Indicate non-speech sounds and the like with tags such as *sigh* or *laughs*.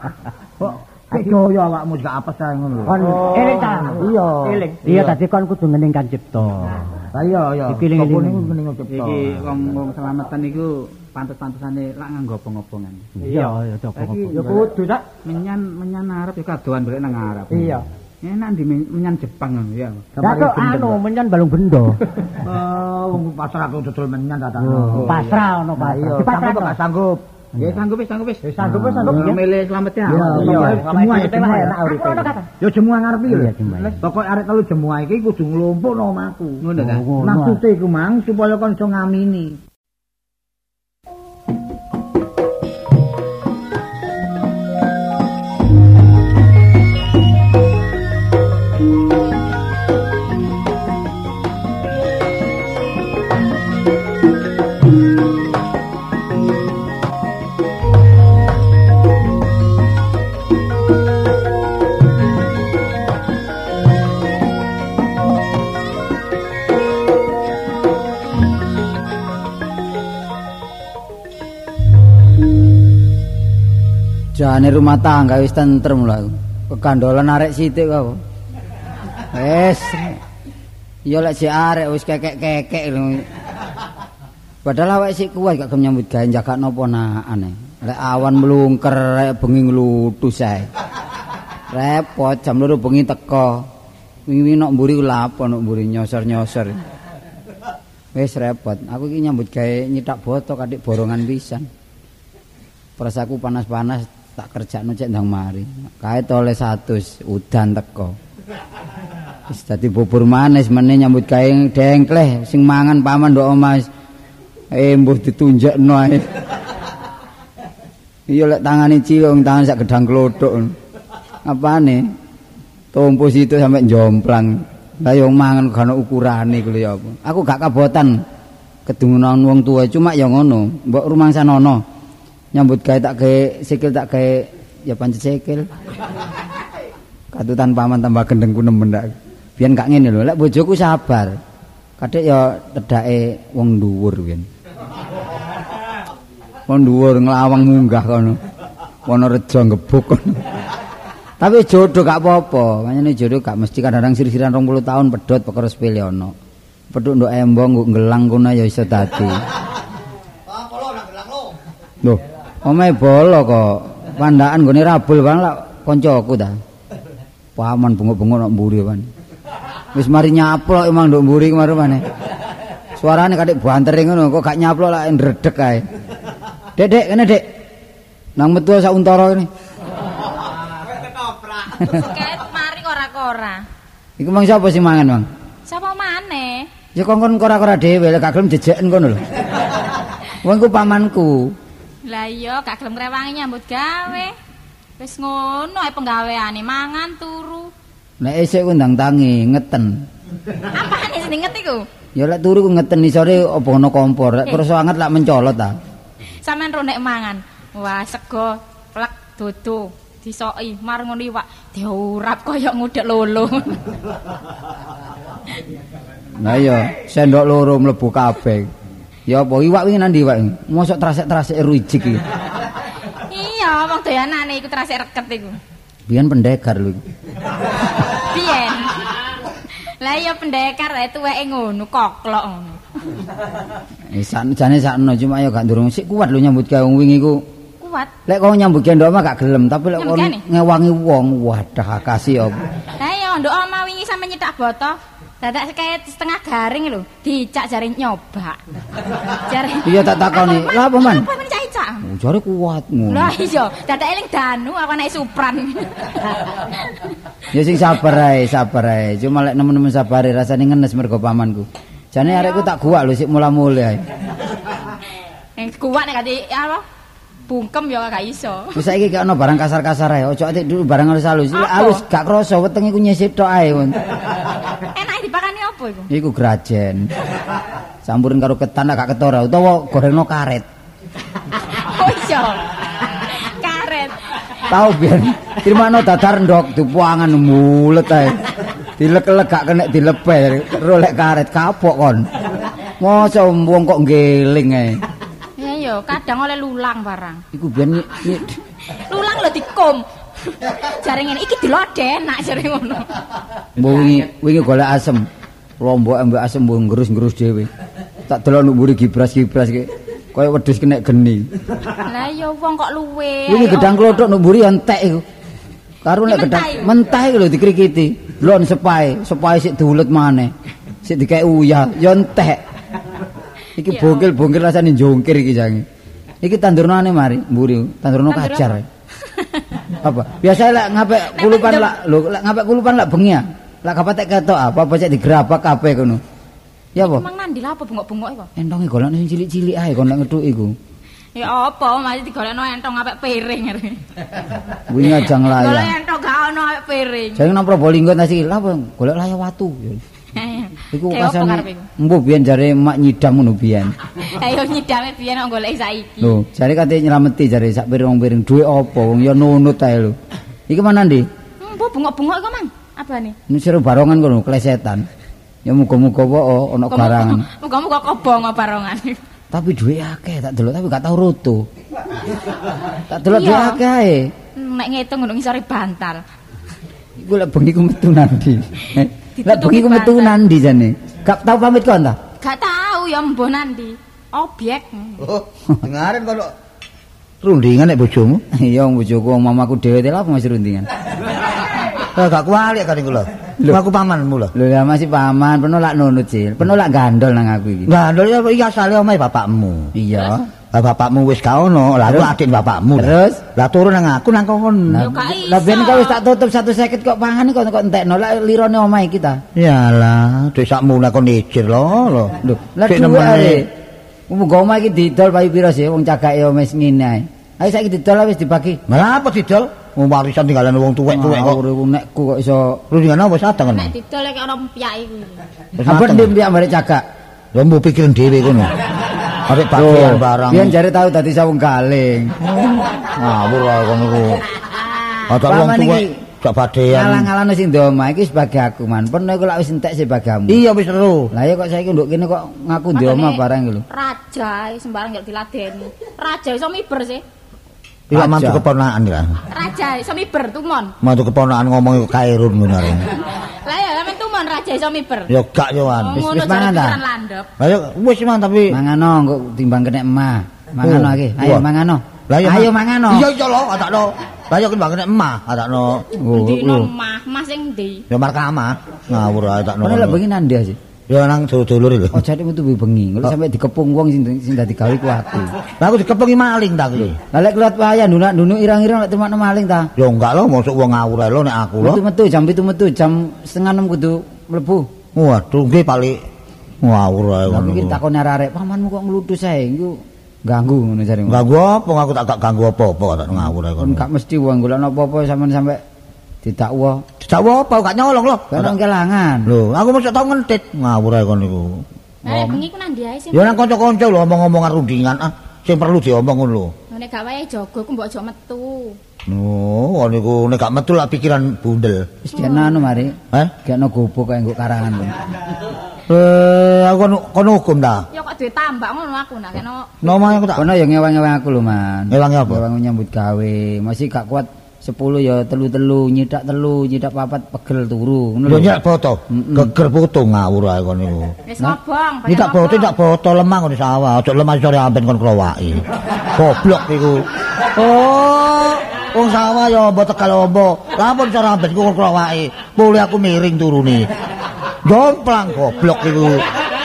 *laughs* Kok Kaya awakmu gak apes ae ngono lho. Kon eling ta? Iya. Eling. Iya, tadi kon kudu ngeningkan cipta. Lah iya iya. Iki niku mending cipta. Iki wong wong selamatan iku pantes-pantesane lak nganggo obong-obongan. Iya, iya coba. Lagi Ya kudu tak. menyan menyan Arab ya kadoan balik nang Arab. Iya. Enak di men- menyan Jepang ya. Kok anu menyan balung bendo. *laughs* Oh, wong pasar aku dodol menyan ta. Oh, pasrah ono Pak. pasrah. Iya, pasrah sanggup kok. gak sanggup. Ya sanggup wis sanggup wis. Sanggup wis sanggup. Wong milih selametnya. Iya, Iya, semua ya semua ya. enak uripe. Kata. Yo semua ngarep iki lho. Pokoke arek telu jemuah iki kudu nglumpukno omahku. Ngono ta. Oh. Maksude iku mang supaya iso ngamini. Jane rumah tangga wis tentrem lho aku. Kekandolan arek sithik kok. Wes. Ya lek sik arek wis kekek-kekek. Padahal awake sik kuat gak gelem nyambut gawe jaga napa nakane. Lek awan mlungker rek bengi nglutus ae. Repot jam loro bengi teko. Wingi nok mburi lapo nok mburi nyosor-nyosor. Wis repot. Aku iki nyambut gawe nyitak boto katik borongan pisan. Perasaku panas-panas tak kerjakno cek ndang mari. Kae oleh 100 udan teko. Wis dadi bubur manis meneh nyambut gawe dengkleh sing mangan paman ndok omah. Eh mbuh ditunjukno ae. Iya lek tangane ciung, tangan sak gedang klothok. Apane? Tumpus itu sampai jomplang. Lah yo mangan ono ukurane kuwi apa. Aku gak kabotan kedungunan wong tua cuma ya ngono. Mbok rumangsa nono. Nyambut gawe tak gawe sikil tak gawe ya pancet sikil. Katutan paman tambah gendengku nemen ndak. Biyen gak ngene lho, lek bojoku sabar. Kadek ya tedake wong dhuwur biyen. Wong dhuwur nglawang munggah kono. Wono rejo ngebuk kono. Tapi jodoh gak apa-apa. Makanya jodoh gak mesti kadang-kadang sir-siran 20 tahun pedot perkara sepele ono. Pedut nduk embong nggo ngelang kono ya iso dadi. Loh, omahe bolo kok. Pandakan gone rabul kan lak kancaku ta. Paman bengok-bengok nok mburi kan. Wis mari nyaplok emang nduk mburi kemarin maneh. Suarane kadek bantering ngono kok gak nyaplok lak ndredeg kae. Dek, dek, kene dek. Nang metu sak untara ini. Ket mari ora-ora. Iku mang sapa sing mangan, Mang? Sapa maneh? Ya kongkon kora-kora dhewe lek gak gelem jejeken kono lho. Wong ku pamanku. Lah iya gak gelem ngrewangi nyambut gawe. Wis ngono ae penggaweane mangan turu. Nek esuk ku ndang tangi ngeten. Apane sing nget iku? Ya lek turu ku ngeten isore apa ana kompor. Lek kerasa anget lak mencolot ta. Sampeyan ro nek mangan. Wah, sego, plek, dudu, disoki, mar ngono iwak, diurap kaya ngudek lolo. Nah iya, sendok loro mlebu kabeh. Ya apa iwak wingi nang ndi iwak? Mosok trasek-trasek ruijik iki. iya, wong doyanane iku terasik reket iku. Biyen pendekar lho. iku. Biyen. Lah iya pendekar ae tuweke ngono, koklok ngono. Eh sak jane sakno cuma ya gak durung sik kuat lho nyambut gawe wong wingi ku. Kuat. Lek kok nyambut gawe ndok gak gelem, tapi lek kon ngewangi wong, wadah kasih apa. Lah iya nduk oma wingi sampe nyetak boto. Dadak kayak setengah garing lho, dicak jare nyoba. Jare *laughs* Iya tak takoni, lha apa man? Apa men cak? Oh, jare kuat ngono. Lah iya, dadak eling danu apa naik supran. *laughs* Ya sing sabar ae, sabar ae. Cuma lek nemen-nemen sabare rasane ngenes mergo pamanku. Jane arekku tak guak lho sik mula-mula ae. *laughs* Yang kuat nek kate apa? Bungkem ya gak iso. Wis saiki gak ono barang kasar-kasar ae. Ojo atik dulu barang halus halus. Gak krasa wetenge ku nyisip tok ae. Apa iku? Iku grajen. Campurin karo ketan gak ketara utawa gorengno karet. *laughs* Oh iya. Karet. Tahu biyen terima dadar ndok dipuangan mulet ae. Dilek-lek gak kena dilepe rolek karet kapok kon. Mosok wong kok ngeling ae. Ya iya, kadang oleh lulang barang. Iku biyen Lulang lho dikum. Jare ngene iki dilode enak jare ngono. wingi wingi golek asem. Lombok ambek asem mbok ngerus-ngerus dhewe. Tak delok nuk mburi gibras-gibras ki. Kaya wedhus kena geni. Lah iya wong kok luwe. Ayo. gedang klothok nuk mburi ya entek iku. Karo nek gedang mentah iku. lho dikrikiti. Lon sepae, sepae sik diulet maneh. Sik dikek uyah, ya entek. Iki Ya. bongkil-bongkil rasane jongkir iki jange. Iki tandurnane mari, mburi, tandurno Tandur kajar. apa? Biasa lek Nek kulupan lak lho, lek ngapek kulupan lak bengi ya. Lek kapatek ketok apa apa cek digerabak kabeh kono. Ya apa? Emang nandi lah apa bengok-bengok iku? Entonge golekno sing cilik-cilik ae kon nek ngethuk iku. Ya apa, masih digolekno entong apik piring ngene. Wingi aja Golek nglayang. entong gak ono apik piring. Jangan nang Probolinggo ta sih, lha apa golek layang watu. *laughs* Iku apa rasane iku? embuh biyen jare mak nyidam ngono biyen. *laughs* Ayo nyidame biyen kok golek saiki. Lho, jare kate nyelameti jare sak piring-piring duwe apa wong ya nunut ae lho. Iki mana ndi? Bu bengok-bengok iku, Mang. Apane? Ini seru barongan kono klesetan. Ya muga-muga wae ana garangan. Muga-muga kobong barongan. Tapi duwe akeh tak delok tapi gak tau roto. Tak delok duwe akeh ae. Nek ngitung ngono ngisore bantal. Iku lek bengi ku metu nandi. Lek bengi ku metu nandi jane. Gak tau pamit kon ta? Gak tahu ya mbah nandi. Objek. Oh, dengaren kono rundingan nek bojomu. *laughs* Iya wong bojoku wong mamaku dhewe teh lha apa masih rundingan. *laughs* Eh gak kualik kan iku lho. Aku pamanmu lho. Lho ya masih paman, peno lak nunut sih. Peno lak gandol nang aku iki. Lah lho ya iki asale omahe bapakmu. Iya. Lah bapakmu wis ka ono, lah aku adik bapakmu. lah. Terus? lah turun nang aku nang gak iso. Lah ben kok wis tak tutup 150 kok pangan kok kok entekno lak lirone omahe kita. Yalah, dhuwit sakmu nak kon ijir lho lho. Lho, lah are. Muga omah iki didol payu pira sih wong cagake wis ngene ae. Ayo saiki didol wis dibagi. Lah apa didol? Wong warisan tinggalan wong tuwek-tuwek kok. Iku nekku kok iso. Rundingan apa sateng Nek ngono? didol lek ana empyake kuwi. Wis Apa ndim piak barek cagak. Lah mbok pikirin dhewe kono. Arek bagian barang. Biyen jare tau dadi sawung galing. ngawur ae kono ku. Ada wong tuwek gak badean. Ngalang-alane sing ndok omah iki sebagai aku man. Peno iku lak wis entek sih bagamu. Iya wis seru. Lah ya kok saiki nduk kene kok ngaku ndok omah barang iki lho. Raja sembarang gak diladeni. Raja iso miber sih. Iya mantu keponakan ya. Raja iso miber tumon. Mantu keponakan ngomong iku kairun ngono arek. Lah ya sampean tumon raja iso miber. Ya gak yo an. Wis- Ngono wis mangan ta? Lah yo wis man tapi Mangano kok timbang kena emah. Mangano Oh, iki. Ayo wah. mangano. Lah ya Ayo mangano. Iya iya lho, adakno. Lah yo kembangane emah, adakno. Oh, Dino oh. mah, mah sing ndi? Ya markamah. Ngawur ae adakno. Peno lek bengi nandi sih. Ya nang dulur lho. Oh jadi metu bengi. Kalau sampai dikepung wong sing sing dadi gawe ku aku. Lah aku dikepengi maling ta kuwi. Lah lek keluar wayah ndunak-ndunuk irang-irang lek temakno maling ta. Ya enggak lho, mosok wong ngawur lho nek aku lho. Metu-metu jam 7 metu jam setengah 6 kudu mlebu. Waduh, nggih paling ngawur ae Lah ngono. pikir takon arek pamanmu kok nglutus ae iku ganggu ngono jare. Ganggu apa aku tak gak ganggu apa-apa kok ngawur ae Kon kono. gak mesti wong golek apa-apa sampean sampe didakwa. Dijawab apa gak nyolong lho. Nang kelangan. Lho, aku mosok tau ngentit ngawur ae kono niku. Lah bengi ku nandi ae sih. Ya nang kanca-kanca lho omong-omongan rundingan ah sing perlu diomong ngono lho. Nek gak wayahe jaga ku mbok aja metu. Oh, ngono niku nek gak metu lah pikiran bundel. Wis kena anu mari. Heh? Gekno gobok kaya nggo karangan. Eh, aku kono kono hukum ta. Ya kok duwe tambak ngono aku nak kena Nomah aku tak. Kono ya ngewang-ngewang aku lho, Man. Ngewangi apa? Ngewang nyambut gawe. Masih gak kuat 10 ya telu-telu, nyidak telu, nyidak papat pegel turu. Ngono Lho nyek foto. Geger foto ngawur ae niku. wis ngobong. Ini tak foto, tak foto lemah ngono sawah. Ojo lemah sore amben kon krowaki. Goblok iku. Oh, wong sawah ya mbok tegal ombo. Lampun sore amben ku kon krowaki. Boleh aku miring turune. Jomplang goblok iku.